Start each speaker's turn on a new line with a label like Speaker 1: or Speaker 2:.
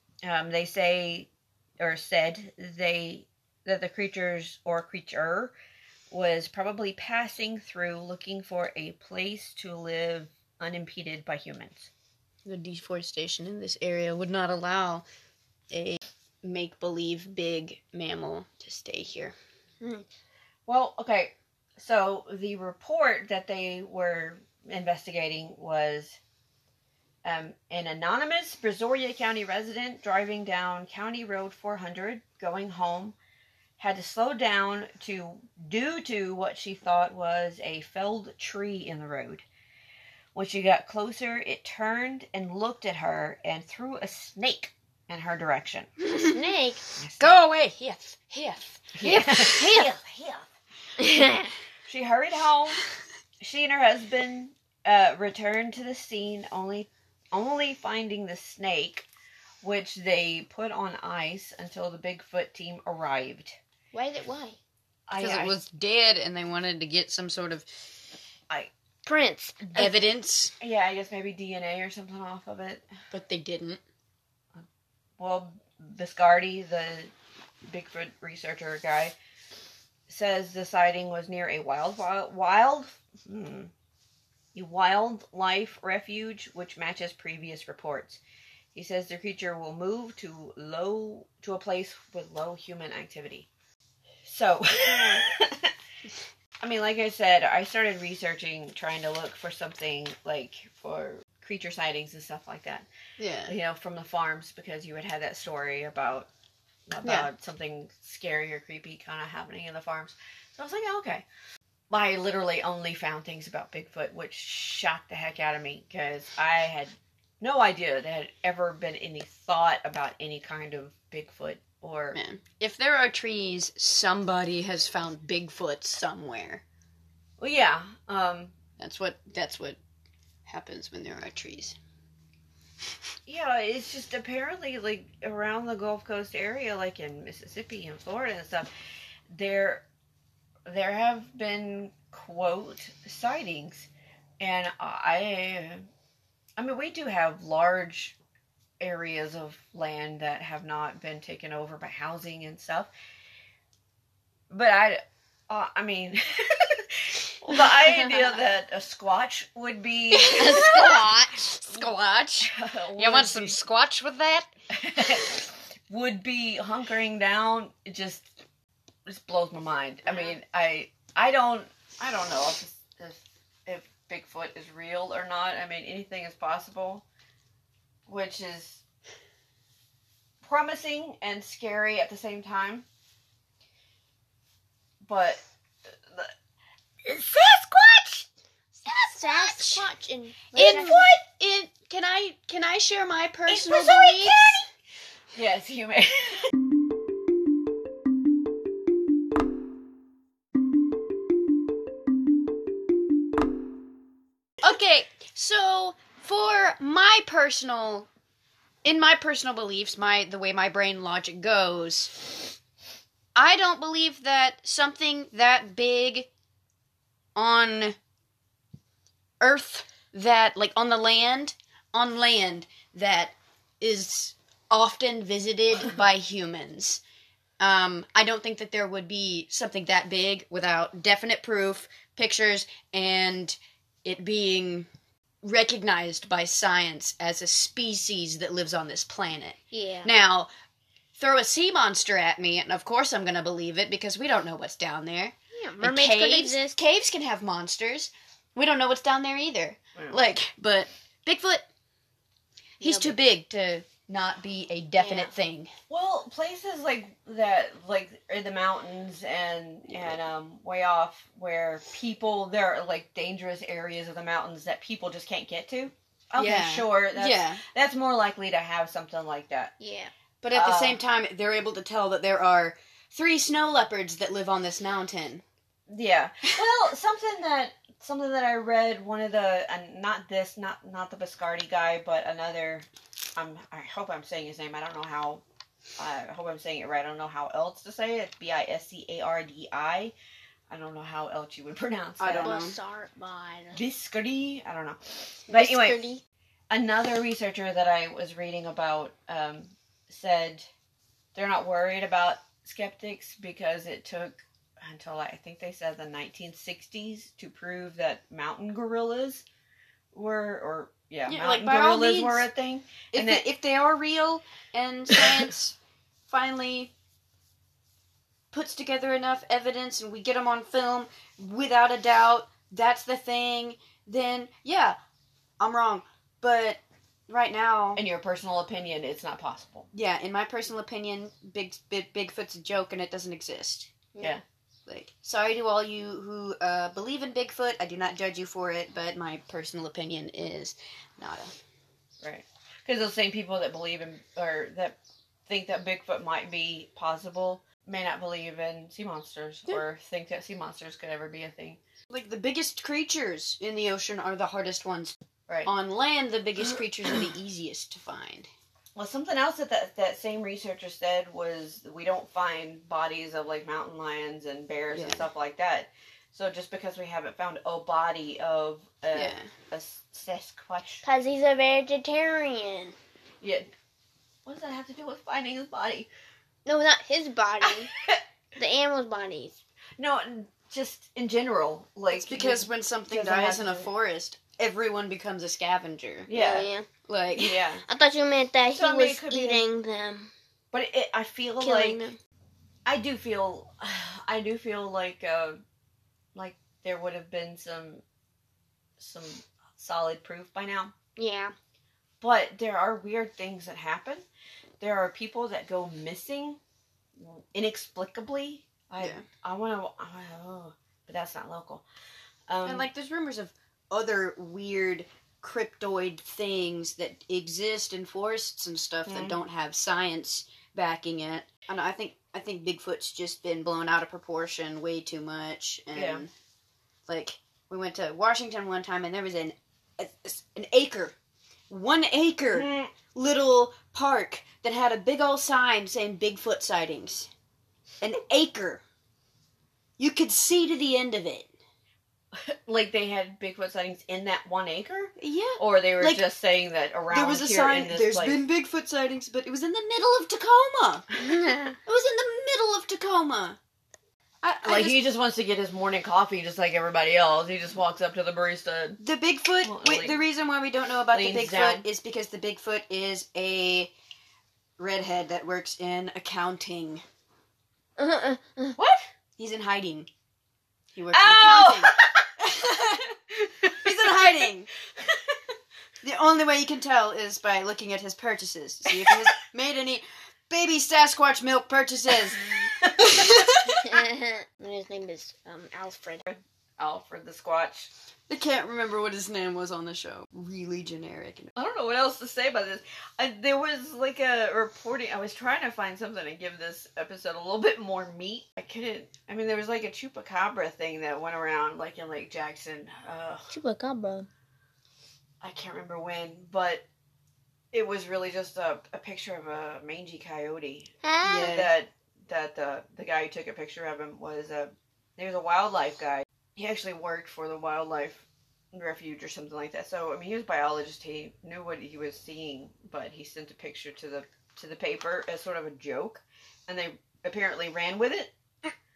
Speaker 1: Um, they say, or said, they that the creatures or creature was probably passing through looking for a place to live unimpeded by humans.
Speaker 2: The deforestation in this area would not allow a make believe big mammal to stay here.
Speaker 1: Hmm. Well, okay, so the report that they were investigating was um, an anonymous Brazoria County resident driving down County Road 400 going home had to slow down to due to what she thought was a felled tree in the road. When she got closer, it turned and looked at her and threw a snake in her direction.
Speaker 3: Snake?
Speaker 2: Go away! Hith! Hith!
Speaker 1: Hith!
Speaker 3: Hith! Hith!
Speaker 1: she hurried home. She and her husband uh, returned to the scene, only only finding the snake, which they put on ice until the Bigfoot team arrived.
Speaker 3: Why is it why?
Speaker 2: Because it was dead and they wanted to get some sort of
Speaker 1: I
Speaker 3: Prints.
Speaker 2: evidence,
Speaker 1: yeah, I guess maybe DNA or something off of it.
Speaker 2: but they didn't.
Speaker 1: Well, Biscardi, the Bigfoot researcher guy, says the sighting was near a wild wild, wild hmm, a wildlife refuge, which matches previous reports. He says the creature will move to low to a place with low human activity. So, I mean, like I said, I started researching, trying to look for something like for creature sightings and stuff like that.
Speaker 2: Yeah.
Speaker 1: You know, from the farms because you had had that story about about
Speaker 2: Yeah.
Speaker 1: something scary or creepy kind of happening in the farms. So I was like, oh, okay. I literally only found things about Bigfoot, which shocked the heck out of me because I had no idea there had ever been any thought about any kind of Bigfoot or
Speaker 2: Man, if there are trees, somebody has found Bigfoot somewhere.
Speaker 1: well, yeah, um,
Speaker 2: That's what that's what happens when there are trees.
Speaker 1: yeah, it's just apparently like around the Gulf Coast area, like in Mississippi and Florida and stuff, there there have been quote sightings, and I, I mean, we do have large areas of land that have not been taken over by housing and stuff, but I, uh, I mean. The idea that a squatch would be a
Speaker 2: Squatch. Squatch. You want some squatch with that?
Speaker 1: would be hunkering down it just just blows my mind i mean i i don't i don't know if if, if bigfoot is real or not i mean anything is possible which is promising and scary at the same time. But the, sasquatch!
Speaker 3: Sasquatch! And
Speaker 2: In what in can I can I share my personal
Speaker 1: Missouri
Speaker 2: beliefs?
Speaker 1: yes you may
Speaker 2: for my personal in my personal beliefs, my the way my brain logic goes, I don't believe that something that big on earth that like on the land, on land that is often visited by humans. Um, I don't think that there would be something that big without definite proof, pictures, and it being recognized by science as a species that lives on this planet.
Speaker 3: yeah.
Speaker 2: Now, throw a sea monster at me, and of course I'm going to believe it because we don't know what's down there.
Speaker 3: yeah.
Speaker 2: And
Speaker 3: Mermaids could
Speaker 2: caves,
Speaker 3: exist.
Speaker 2: caves can have monsters. We don't know what's down there either. Like, but Bigfoot, he's
Speaker 3: Yeah,
Speaker 2: too big to not be a definite
Speaker 3: Yeah.
Speaker 2: thing.
Speaker 1: Well, places like that, like in the mountains and and um way off where people there are like dangerous areas of the mountains that people just can't get to. Okay,
Speaker 2: Yeah.
Speaker 1: sure. That's,
Speaker 2: yeah.
Speaker 1: that's more likely to have something like that.
Speaker 3: Yeah.
Speaker 2: But at the
Speaker 1: Uh,
Speaker 2: same time, they're able to tell that there are three snow leopards that live on this mountain.
Speaker 1: Yeah. Well, something that something that I read one of the uh, not this not not the Biscardi guy, but another. I'm I hope I'm saying his name. I don't know how. I hope I'm saying it right. I don't know how else to say it. B I S C A R D I. I don't know how else you would pronounce that.
Speaker 2: I don't know.
Speaker 1: Biscardi. I don't know. But anyway, another researcher that I was reading about um, said they're not worried about skeptics because it took until I think they said the 1960s to prove that mountain gorillas were, or yeah,
Speaker 2: Yeah, like, by all means,
Speaker 1: were a thing.
Speaker 2: If,
Speaker 1: And
Speaker 2: they,
Speaker 1: that-
Speaker 2: if they are real and science finally puts together enough evidence and we get them on film without a doubt, that's the thing, then yeah, I'm wrong. But right now,
Speaker 1: In your personal opinion, it's not possible.
Speaker 2: yeah, in my personal opinion, Big, Big Bigfoot's a joke and it doesn't exist.
Speaker 1: Yeah.
Speaker 2: Like, sorry to all you who uh, believe in Bigfoot. I do not judge you for it, but my personal opinion is nada.
Speaker 1: Right. Because those same people that believe in, or that think that Bigfoot might be possible, may not believe in sea monsters
Speaker 2: Yeah.
Speaker 1: or think that sea monsters could ever be a thing.
Speaker 2: Like the biggest creatures in the ocean are the hardest ones.
Speaker 1: Right.
Speaker 2: On land, the biggest creatures are the easiest to find.
Speaker 1: Well, something else that, that that same researcher said was we don't find bodies of like mountain lions and bears and stuff like that. So just because we haven't found a body of a,
Speaker 2: Yeah.
Speaker 1: a Sasquatch,
Speaker 3: Because he's a vegetarian.
Speaker 1: yeah, what does that have to do with finding his body?
Speaker 3: No, not his body. the animal's bodies.
Speaker 1: no, just in general, like
Speaker 2: It's because when something dies in a
Speaker 1: to-
Speaker 2: forest, everyone becomes a scavenger.
Speaker 1: yeah,
Speaker 3: yeah.
Speaker 2: Like,
Speaker 1: yeah.
Speaker 3: I thought you meant that
Speaker 1: So, I
Speaker 3: he
Speaker 1: mean,
Speaker 3: was
Speaker 1: could be-
Speaker 3: eating them,
Speaker 1: But it, I feel like
Speaker 3: them.
Speaker 1: I do feel, I do feel like, uh, like there would have been some, some solid proof by now.
Speaker 3: Yeah.
Speaker 1: But there are weird things that happen. There are people that go missing inexplicably. I
Speaker 2: Yeah.
Speaker 1: I want to, oh, but that's not local. Um,
Speaker 2: and like, there's rumors of other weird cryptoid things that exist in forests and stuff that don't have science backing it. And I think I think Bigfoot's just been blown out of proportion way too much. And
Speaker 1: Yeah.
Speaker 2: like, we went to Washington one time, and there was an a, an acre one acre
Speaker 1: Mm,
Speaker 2: little park that had a big old sign saying Bigfoot sightings. An acre. You could see to the end of it.
Speaker 1: Like they had Bigfoot sightings in that one acre,
Speaker 2: Yeah.
Speaker 1: or they were
Speaker 2: Like,
Speaker 1: just saying that around
Speaker 2: There was a sign. There's
Speaker 1: place.
Speaker 2: been Bigfoot sightings, but it was in the middle of Tacoma. It was in the middle of Tacoma. I, I
Speaker 1: like
Speaker 2: just-
Speaker 1: he just wants to get his morning coffee just like everybody else. He just walks up to the barista.
Speaker 2: the Bigfoot.
Speaker 1: Well,
Speaker 2: wait,
Speaker 1: like,
Speaker 2: the reason why we don't know about the Bigfoot
Speaker 1: down.
Speaker 2: is because the Bigfoot is a redhead that works in accounting.
Speaker 1: What?
Speaker 2: He's in hiding. He works
Speaker 1: Oh!
Speaker 2: in accounting. He's in hiding. The only way you can tell is by looking at his purchases. See if he has made any baby Sasquatch milk purchases.
Speaker 3: His name is um, Alfred.
Speaker 1: Alfred the Squatch.
Speaker 2: I can't remember what his name was on the show. Really generic.
Speaker 1: I don't know what else to say about this. I, there was like a reporting. I was trying to find something to give this episode a little bit more meat. I couldn't. I mean, there was like a chupacabra thing that went around, like in Lake Jackson. Uh,
Speaker 3: Chupacabra.
Speaker 1: I can't remember when, but it was really just a, a picture of a mangy coyote.
Speaker 3: Ah.
Speaker 2: Yeah.
Speaker 1: That that the the guy who took a picture of him was a he was a wildlife guy. He actually worked for the wildlife refuge or something like that. So I mean, he was a biologist. He knew what he was seeing, but he sent a picture to the to the paper as sort of a joke, and they apparently ran with it.